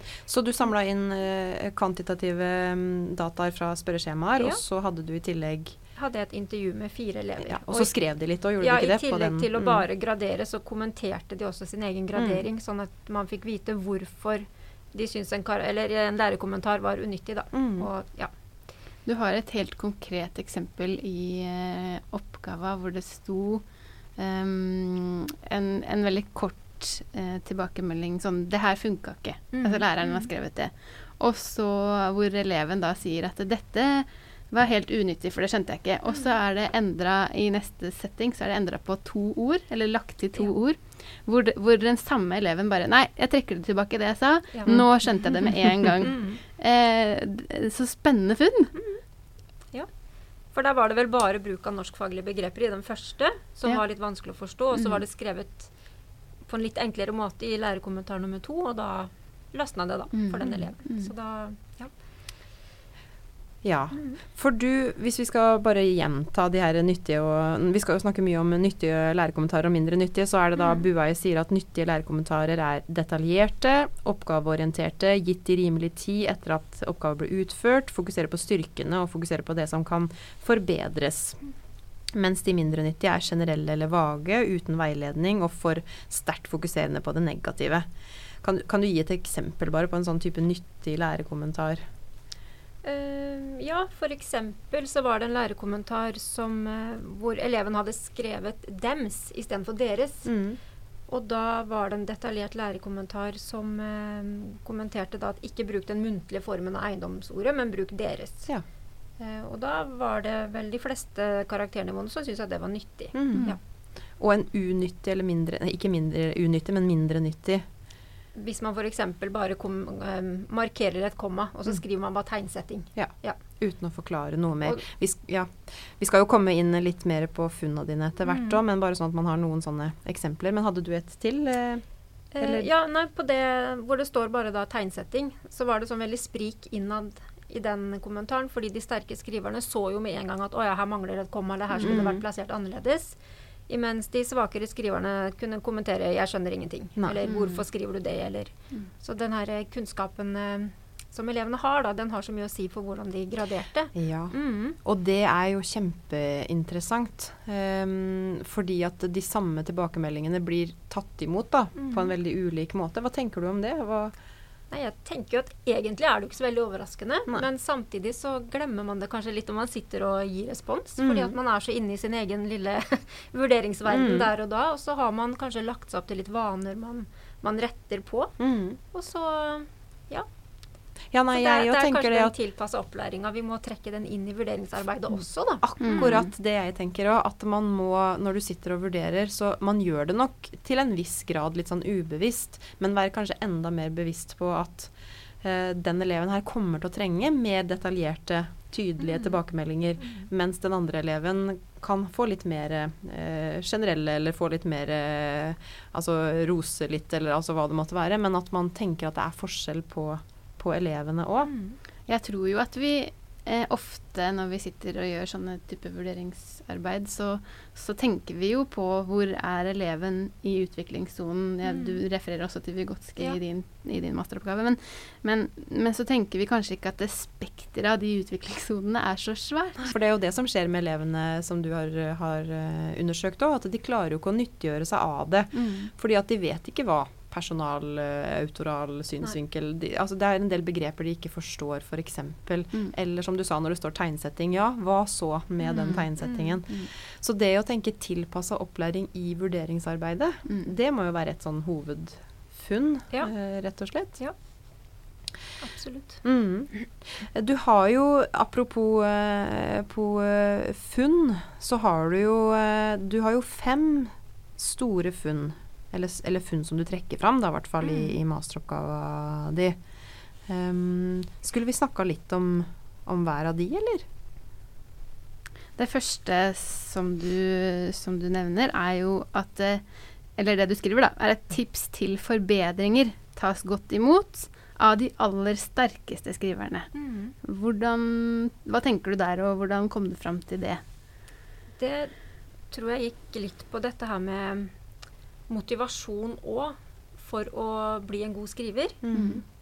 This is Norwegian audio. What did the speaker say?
Så du samla inn uh, kvantitative um, dataer fra spørreskjemaer, Ja. og så hadde du i tillegg Hadde jeg et intervju med fire elever. ja, Og så skrev de litt, og gjorde ja, de ikke I Ja, på tillegg den- til å mm. bare gradere, så kommenterte de også sin egen gradering, sånn at man fikk vite hvorfor de syntes en, kar eller en lærekommentar var unyttig. Da. Mm. Og, ja. Du har et helt konkret eksempel i uh, oppgava hvor det sto um, en, en veldig kort uh, tilbakemelding sånn 'Det her funka ikke'. Mm. Altså læreren har skrevet det. Og så hvor eleven da sier at 'dette var helt unyttig, for det skjønte jeg ikke'. Og så er det endra i neste setting, så er det endra på to ord, eller lagt til to Ja. ord, hvor, det, hvor den samme eleven bare 'Nei, jeg trekker det tilbake, det jeg sa'. Ja. Nå skjønte jeg det med en gang'. Mm. Eh, så spennende funn. Ja. For der var det vel bare bruk av norskfaglige begreper i den første, som Ja. var litt vanskelig å forstå. Og så Mm. var det skrevet på en litt enklere måte i lærekommentar nummer to, og da løsna det, da, for den Mm. eleven. Mm. Så da ja. Ja. Mm. For du, hvis vi skal bare gjenta de her nyttige og Vi skal jo snakke mye om nyttige lærekommentarer og mindre nyttige, så er det da Mm. Buaie sier at nyttige lærekommentarer er detaljerte, oppgaveorienterte, gitt i rimelig tid etter at oppgaven ble utført, fokuserer på styrkene og fokuserer på det som kan forbedres. Mens de mindre nyttige er generelle eller vage, uten veiledning og for sterkt fokuserende på det negative. Kan, kan du gi et eksempel bare på en sånn type nyttig lærekommentar? Eh, ja, eksempel så var det en lærekommentar som, uh, hvor eleven hadde skrevet 'dems' istedenfor 'deres'. Mm. Og da var det en detaljert lærekommentar som uh, kommenterte da at ikke bruk den muntlige formen av eiendomsordet, men bruk 'deres'. Ja. Eh, og da var det vel de fleste karakternivåene som syntes at det var nyttig. Mm. Ja. Og en unyttig eller mindre Ikke mindre unyttig, men mindre nyttig. Hvis man f.eks. bare kom, um, markerer et komma, og så Mm. skriver man bare tegnsetting. Ja, Uten å forklare noe mer. Og- Vi, ja. vi skal jo komme inn litt mer på funna dine etter hvert Mm. men bare sånn at man har noen sånne eksempler. Men hadde du et til? Eh? Eh, Eller- ja, nei, på det hvor det står bare da tegnsetting, så var det sånn veldig sprik innad i den kommentaren, fordi de sterke skriverne så jo med en gang at å ja, her mangler et komma, eller her skulle det Mm. vært plassert annerledes. Imens de svakere skriverne kunne kommentere 'jeg skjønner ingenting', Nei. eller Mm. hvorfor skriver du det', eller Mm. Så den her eh, kunnskapen eh, som elevene har, da, den har så mye å si for hvordan de graderte. Ja. Mm. Og det er jo kjempeinteressant. Um, fordi at de samme tilbakemeldingene blir tatt imot da, på en Mhm. veldig ulik måte. Hva tenker du om det? Hva Nei, jeg tenker jo at egentlig er det jo ikke så veldig overraskende, Nei. men samtidig så glemmer man det kanskje litt når man sitter og gir respons, Mm. fordi at man er så inne i sin egen lille vurderingsverden Mm. der og da, og så har man kanskje lagt seg opp til litt vaner man, man retter på, mm. og så Ja, nei, så det, er- jeg det er kanskje det den at tilpassa opplæringa. Vi må trekke den inn i vurderingsarbeidet også, da. Akkurat det jeg tenker òg. At man må, når du sitter og vurderer, så man gjør det nok til en viss grad litt sånn ubevisst, men vær kanskje enda mer bevisst på at eh, den eleven her kommer til å trenge mer detaljerte, tydelige Mm. tilbakemeldinger, mens den andre eleven kan få litt mer eh, generelle, eller få litt mer eh, Altså rose litt, eller altså hva det måtte være. Men at man tenker at det er forskjell på, på elevene òg. Mm. Jeg tror jo at vi eh, ofte når vi sitter og gjør sånne type vurderingsarbeid, så, så tenker vi jo på hvor er eleven i utviklingssonen. Ja, Mm. Du refererer også til Vygotsky Ja. i, din, i din masteroppgave. Men, men, men så tenker vi kanskje ikke at det spekteret av de utviklingssonene er så svært. For det er jo det som skjer med elevene som du har, har eh, undersøkt òg, at de klarer jo ikke å nyttiggjøre seg av det. Fordi at de vet ikke hva personal, eh, autoral, synsvinkel de, altså Det er en del begreper de ikke forstår, f.eks. For Mm. Eller som du sa når det står tegnsetting. Ja, hva så med den Mm. tegnsettingen? Mm. Så det å tenke tilpassa opplæring i vurderingsarbeidet, Mm. det må jo være et sånn hovedfunn, Ja. eh, rett og slett. Ja. Absolutt. Mm. Du har jo, apropos eh, på eh, funn, så har du jo Du har jo fem store funn, eller, eller funn som du trekker fram, da, i hvert fall i, Mm. i masteroppgava di. Um, skulle vi snakka litt om, om hver av de, eller? Det første som du, som du nevner, er jo at eh, Eller det du skriver, da, er et tips til forbedringer tas godt imot av de aller sterkeste skriverne. Mm. Hvordan, hva tenker du der, og hvordan kom du fram til det? Det tror jeg gikk litt på dette her med motivasjon òg, for å bli en god skriver. Mm.